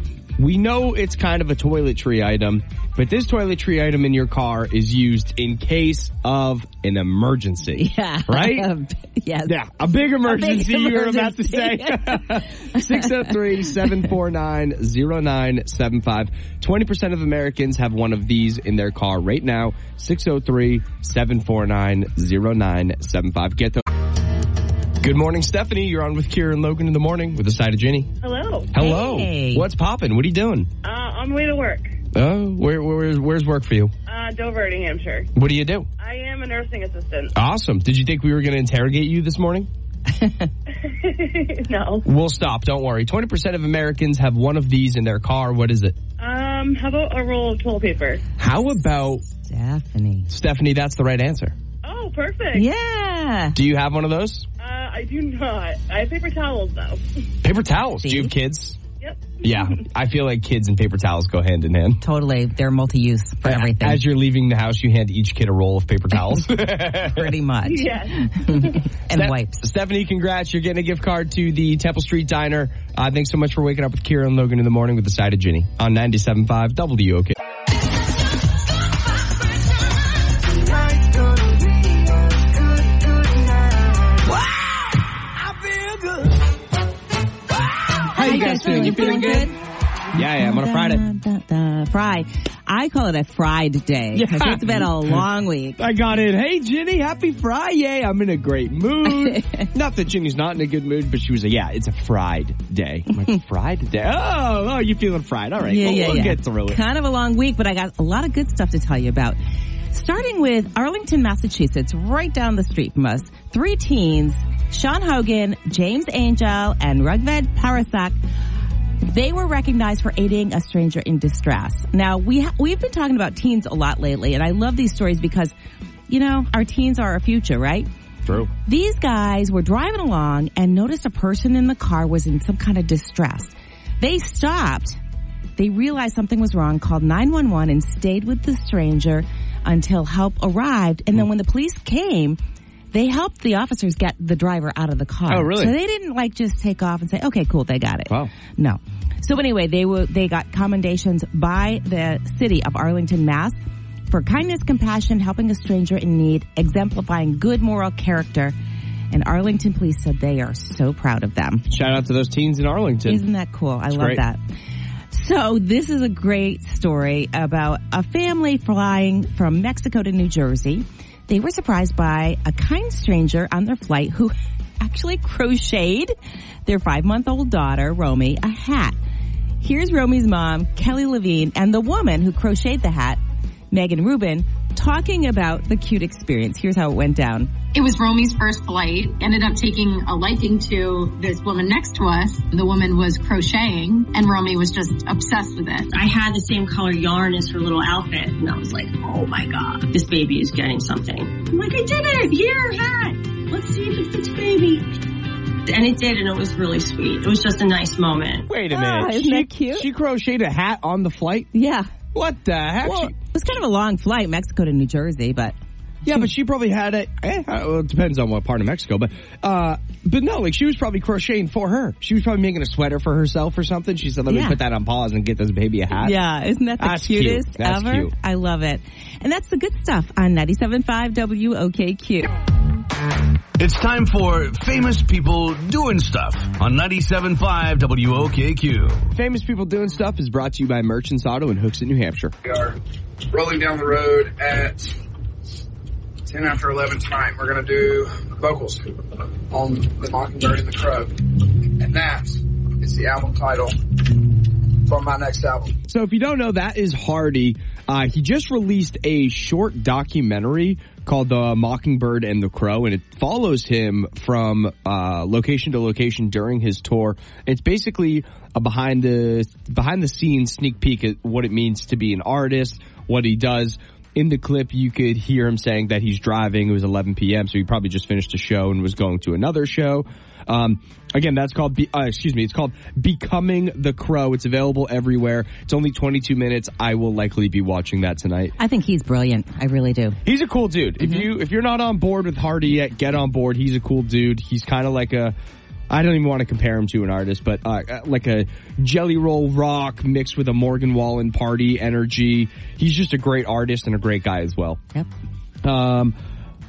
We know it's kind of a toiletry item, but this toiletry item in your car is used in case of an emergency. Yeah. Right? yes. Yeah, a big emergency you were about to say. emergency. 603-749-0975. 20% of Americans have one of these in their car right now. 603-749-0975. Get the Good morning, Stephanie. You're on with Kira and Logan in the morning with a side of Ginny. Hello. Hello. Hey. What's popping? What are you doing? Uh, on the way to work. Oh, where, where's, where's work for you? Uh, Dover, New Hampshire. What do you do? I am a nursing assistant. Awesome. Did you think we were going to interrogate you this morning? no. We'll stop. Don't worry. 20% of Americans have one of these in their car. What is it? Um, how about a roll of toilet paper? How about Stephanie. Stephanie? That's the right answer. Oh, perfect. Yeah. Do you have one of those? I do not. I have paper towels though. Paper towels. Do you have kids? yep. Yeah. I feel like kids and paper towels go hand in hand. Totally. They're multi-use for everything. As you're leaving the house, you hand each kid a roll of paper towels. pretty much. Yes. and Ste- wipes. Stephanie, congrats. You're getting a gift card to the Temple Street Diner. Uh, thanks so much for waking up with Kira and Logan in the morning with the side of Ginny on 97.5 WOK. Fry. I call it a fried day because Yeah. it's been a long week. I got it. Hey, Ginny, happy Friday. I'm in a great mood. not that Ginny's not in a good mood, but she was like, yeah, it's a fried day. I'm like, fried day? Oh, oh, you feeling fried. All right. Yeah, well, yeah, we'll yeah. get through it. Kind of a long week, but I got a lot of good stuff to tell you about. Starting with Arlington, Massachusetts, right down the street from us. Three teens, Sean Hogan, James Angel, and Rugved Parasak, they were recognized for aiding a stranger in distress. Now, we ha- we've been talking about teens a lot lately, and I love these stories because, you know, our teens are our future, right? True. These guys were driving along and noticed a person in the car was in some kind of distress. They stopped. They realized something was wrong, called 911 and stayed with the stranger until help arrived. And then hmm. when the police came, they helped the officers get the driver out of the car. Oh, really? So they didn't like just take off and say, okay, cool, they got it. Wow. No. So anyway, they were, they got commendations by the city of Arlington, Mass for kindness, compassion, helping a stranger in need, exemplifying good moral character. And Arlington police said they are so proud of them. Shout out to those teens in Arlington. Isn't that cool? I love great. that. So this is a great story about a family flying from Mexico to New Jersey. They were surprised by a kind stranger on their flight who actually crocheted their five month old daughter, Romy, a hat. Here's Romy's mom, Kelly Levine, and the woman who crocheted the hat, Megan Rubin, talking about the cute experience. Here's how it went down. It was Romy's first flight. Ended up taking a liking to this woman next to us. The woman was crocheting and Romy was just obsessed with it. I had the same color yarn as her little outfit, and I was like, oh my god, this baby is getting something. I'm like, I did it! Here, hat! Let's see if it fits baby. And it did, and it was really sweet. It was just a nice moment. Wait a Ah, minute. isn't she, that cute? She crocheted a hat on the flight? Yeah. What the heck? Well, She- it was kind of a long flight, Mexico to New Jersey, but Yeah, but she probably had it. Eh, well, it depends on what part of Mexico, but uh, but no, like she was probably crocheting for her. She was probably making a sweater for herself or something. She said, "Let me put that on pause and get this baby a hat." Yeah, isn't that the That's cute. cutest That's ever? cute. I love it. And that's the good stuff on 97.5 WOKQ. It's time for famous people doing stuff on 97.5 WOKQ. Famous people doing stuff is brought to you by Merchants Auto in Hooksett, New Hampshire. We are rolling down the road at 10 after 11 tonight. We're going to do vocals on The Mockingbird and the Crow. And that is the album title from my next album. So if you don't know, that is Hardy. Uh, he just released a short documentary called The Mockingbird and the Crow, and it follows him from uh, location to location during his tour. It's basically a behind the behind the scenes sneak peek at what it means to be an artist, what he does. In the clip, you could hear him saying that he's driving. It was 11 p.m., so he probably just finished a show and was going to another show. Um, again, that's called, Be- uh, excuse me, it's called Becoming the Crow. It's available everywhere. It's only 22 minutes. I will likely be watching that tonight. I think he's brilliant. I really do. He's a cool dude. If you if you're not on board with Hardy yet, get on board. He's a cool dude. He's kind of like a I don't even want to compare him to an artist, but uh, uh, like a Jelly Roll Rock mixed with a Morgan Wallen party energy. He's just a great artist and a great guy as well. Yep. Um,